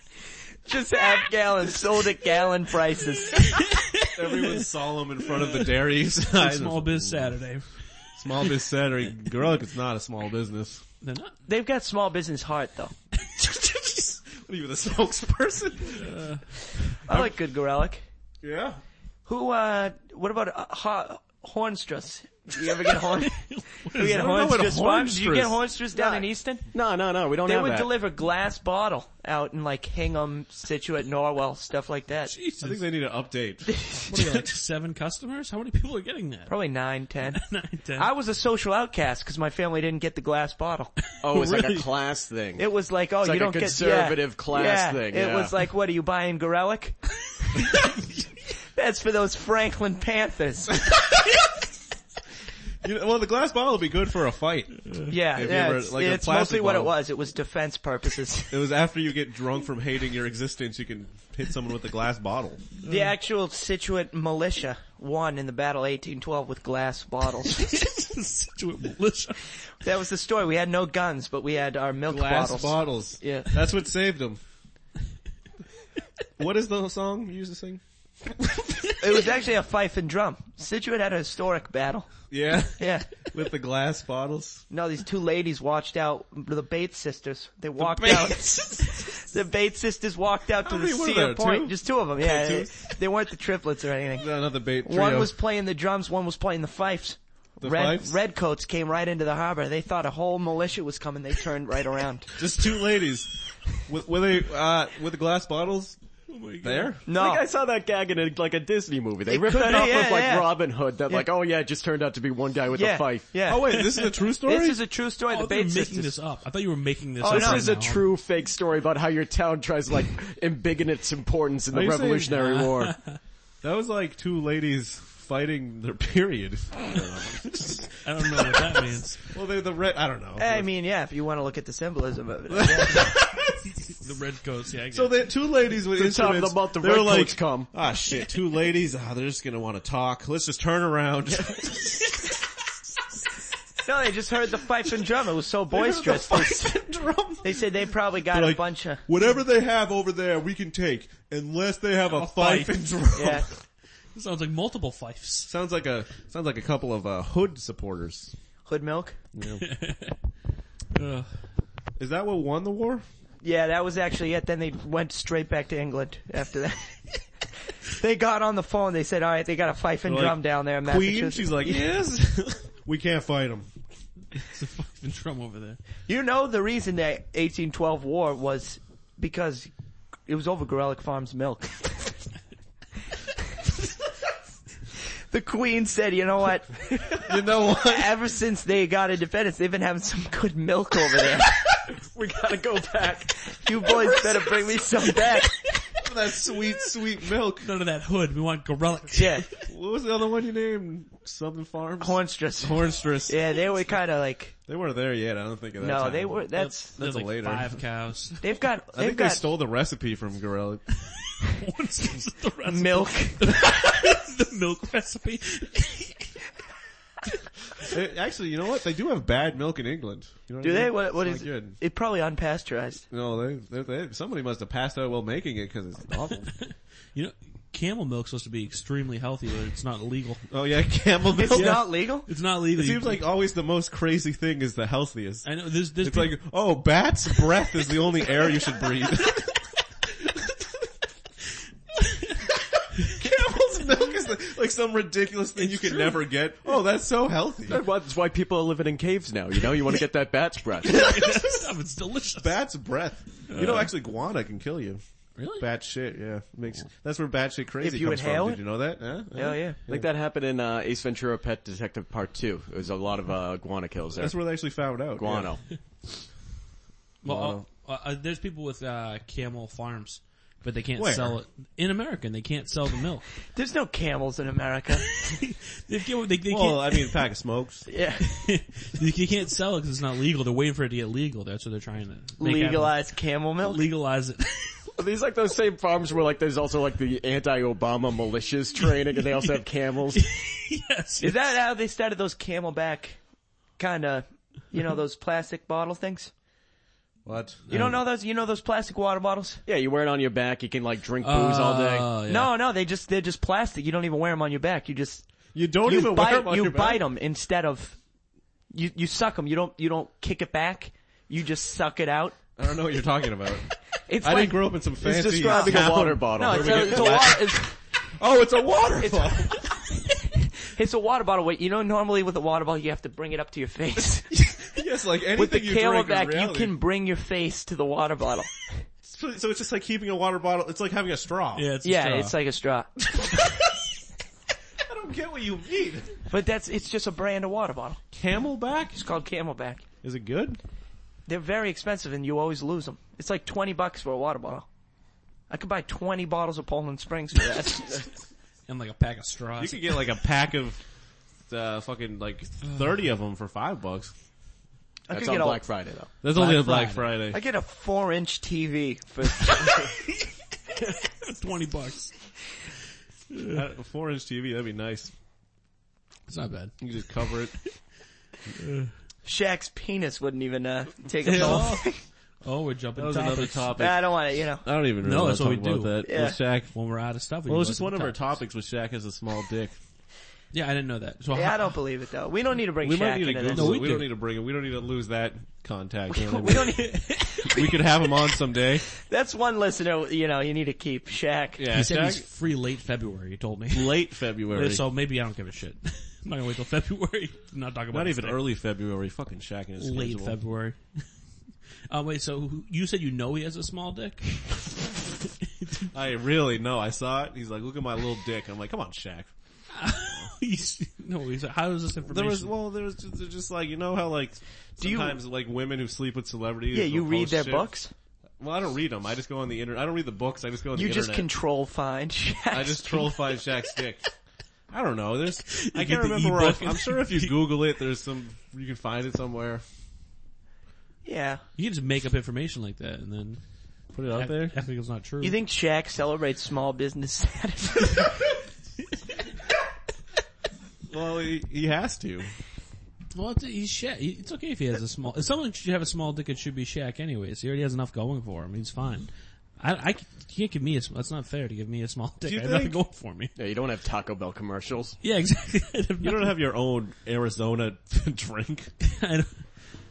just half gallons sold at gallon prices. Everyone's solemn in front of the dairy It's sign. Small Biz Saturday. Small biz Saturday. Gorelick is not a small business. They're not. They've got small business heart though. what are you, the spokesperson? Uh. I like good Gorelick. Yeah. Who? uh What about uh, ho- Hornstress? Do you ever get horn? Do you get I don't know what Hornstress bombs? Do you get Hornstress- Hornstress down No. in Easton? No, no, no. We don't They have would that. deliver glass bottle out in like Hingham, Situate, Norwell, stuff like that. Jesus. I think they need an update. What are you, like seven customers? How many people are getting that? Probably nine, ten. Nine, ten. I was a social outcast because my family didn't get the glass bottle. oh, it's like Really? a class thing. It was like, oh, you like a don't get yeah, conservative class yeah. thing, It yeah. was like, what are you buying, Gorelick? That's for those Franklin Panthers. You know, well, the glass bottle would be good for a fight. Yeah, If you yeah. ever- it's like a it's mostly plastic what it bottle. was. It was defense purposes. It was after you get drunk from hating your existence, you can hit someone with a glass bottle. the actual Situate militia won in the battle 1812 with glass bottles. Situate militia. that was the story. We had no guns, but we had our milk Glass bottles. bottles. Yeah. That's what saved them. what is the song you used to sing? it was actually a fife and drum. Situate had a historic battle. Yeah. Yeah. With the glass bottles. No, these two ladies watched out, the Bates sisters. They walked out. the Bates sisters walked out to How the many were sea there, of point. two? Just two of them, yeah. Okay, They, two. they weren't the triplets or anything. Another bait trio. One was playing the drums, one was playing the fifes. The Red, fifes? redcoats came right into the harbor. They thought a whole militia was coming. They turned right around. Just two ladies. With, were they, uh, with the glass bottles? Oh There? No, I think I saw that gag in a, like a Disney movie. They It ripped could that be, off yeah, of like yeah. Robin Hood. That like, oh yeah, it just turned out to be one guy with yeah, a fife. yeah. Oh wait, this is a true story? this is a true story. Oh, the they're Bates making sisters. this up. I thought you were making this Oh, up. no. right This is a now. true fake story about how your town tries to like embiggen its importance in Are the you saying- Revolutionary War. that was like two ladies fighting their period. I don't know what that means. well, they're the red, I don't know. I mean, yeah. If you want to look at the symbolism of it, yeah. The red coats, yeah. I get So it. the two ladies with The top of instruments, the month, the they were redcoats like, come. ah shit, two ladies, ah, they're just gonna wanna talk, let's just turn around. no, they just heard the fife and drum. It was so boisterous. They, drum. they said they probably got a bunch of whatever they have over there, we can take, unless they have a, fife. fife and drum. yeah. It sounds like multiple fifes. Sounds like a sounds like a couple of uh, hood supporters. Hood milk? Ugh. Is that what won the war? Yeah, that was actually it. Then they went straight back to England after that. they got on the phone. They said, all right, they got a fife and Like, drum down there in Queen. Massachusetts. She's like, yes. we can't fight them. It's a fucking drum over there. you know the reason that 1812 war was because it was over Gorelick Farms milk. the Queen said, you know what? You know what? Ever since they got independence, they've been having some good milk over there. we gotta go back. You boys better bring me some back. that sweet, sweet milk. None of that hood. We want Gorelick. Yeah. What was the other one you named? Southern Farms. Hornstress. Hornstress. Yeah, they were kind of like, They weren't there yet. I don't think of that. no, time. they were, that's, There's like later. five cows. They've got. They've I think got they stole the recipe from Gorilla. One's the recipe. milk. the milk recipe. They- actually, you know what? They do have bad milk in England. You know Do I mean? they? What? What It's is? not good? It probably unpasteurized. No, they, they, they somebody must have passed out while making it because it's awful. You know, camel milk's supposed to be extremely healthy, but it's not legal. oh yeah, camel milk. It's not legal. It's not legal. It seems like always the most crazy thing is the healthiest. I know there's there's It's like, oh, bat's breath is the only air you should breathe. Camel's milk is the, like some ridiculous thing you could never get. Oh, that's so healthy. That's why people are living in caves now. You know, you want to get that bat's breath. stuff. It's delicious. Bat's breath. You know, actually, guana can kill you. Really? Bat shit, yeah. Makes that's where bat shit crazy If you comes inhale from. it? Did you know that? Huh? Hell Oh, yeah. I think that happened in uh, Ace Ventura: Pet Detective Part Two. There was a lot of uh, guana kills there. That's where they actually found out. guano. Well, uh, uh, there's people with uh, camel farms, but they can't Where? sell it in America. and They can't sell the milk. There's no camels in America. They can't. They, they Yeah. Well, can't I mean, a pack of smokes. yeah. you, you can't sell it because it's not legal. They're waiting for it to get legal. That's what they're trying to make happen. Legalized camel milk. Legalize it. Are these like those same farms where like there's also like the anti-Obama militias training and they also have camels? yes. Is that how they started those camelback kind of, you know, those plastic bottle things? What? You don't know those? You know those plastic water bottles? Yeah, you wear it on your back. You can like drink Oh, booze all Uh, day. yeah. No, no, they just they're just plastic. You don't even wear them on your back. You just You don't you even bite wear 'em on you your back? bite them instead of you you suck them. You don't you don't kick it back. You just suck it out. I don't know what you're talking about. It's I like didn't grow up in some fancy. He's describing a camel- water bottle. No, Here it's we a, it's a go. lot. It's, Oh, it's a waterfall. It's a water bottle. Wait, you know, normally with a water bottle, you have to bring it up to your face. yes, like anything with the you drink. in Camelback, you reality- can bring your face to the water bottle. So so it's just like keeping a water bottle. It's like having a straw. Yeah, it's a yeah, straw. it's like a straw. I don't get what you mean. But that's, it's just a brand of water bottle. Camelback? It's called Camelback. Is it good? They're very expensive and you always lose them. It's like 20 bucks for a water bottle. I could buy 20 bottles of Poland Springs for that. and like a pack of You straws. could get like a pack of uh, fucking like thirty of them for five bucks. I could That's get on a- Black Friday though. That's only on Black Friday. I get a four inch TV for, Twenty bucks. Uh, A four-inch TV, that'd be nice. It's not bad. You can just cover it. Shaq's penis wouldn't even, uh, take up the whole thing. Oh, we're jumping. That was topics. another topic. I don't want to, you know. I don't even really No, want that's to what talk we about do. that. Yeah. With Shaq. When we're out of stuff, we Well, it was go just to one the of our top. topics was Shaq has a small dick. Yeah, I didn't know that. So Yeah, how- I don't believe it though. We don't need to bring We Shaq might need to into this. Google No, it. we We don't do. need to bring it. We don't need to lose that contact. you know what I we mean? don't need, we could have him on someday. that's one listener, you know, you need to keep. Shaq. Yeah, He said he's Shaq, free late February. He told me. late February. So maybe I don't give a shit. I'm not gonna wait till February. I'm not talking about Not this even thing. early February. Fucking Shaq and his Late schedule. February. uh, wait, so who- you said you know he has a small dick? I really know. I saw it. He's like, look at my little dick. I'm like, come on, Shaq. he's, no, he's, how is this information? There was, well, there was just, they're just like, you know how like, you- sometimes like women who sleep with celebrities. Yeah, will you read post their shit. books. Well, I don't read them. I just go on the internet. I don't read the books. I just go on You the just internet. control find Shaq. I just troll find Shaq's dick. I don't know. There's, I get can't the remember. Where I, e-book. I'm sure if you Google it, there's some, you can find it somewhere. Yeah. you can just make up information like that and then Put it out act, there. act like it's not true. You think Shaq celebrates small business status? Well, he, he has to. Well, it's, he's Shaq. He- It's okay if he has a small. If someone should have a small dick, it should be Shaq. Anyways, he already has enough going for him. He's fine. I, I c- you can't give me a. sm- That's not fair to give me a small dick. you I have nothing think- going for me. Yeah, you don't have Taco Bell commercials. Yeah, exactly. I have You nothing- don't have your own Arizona drink. I don't.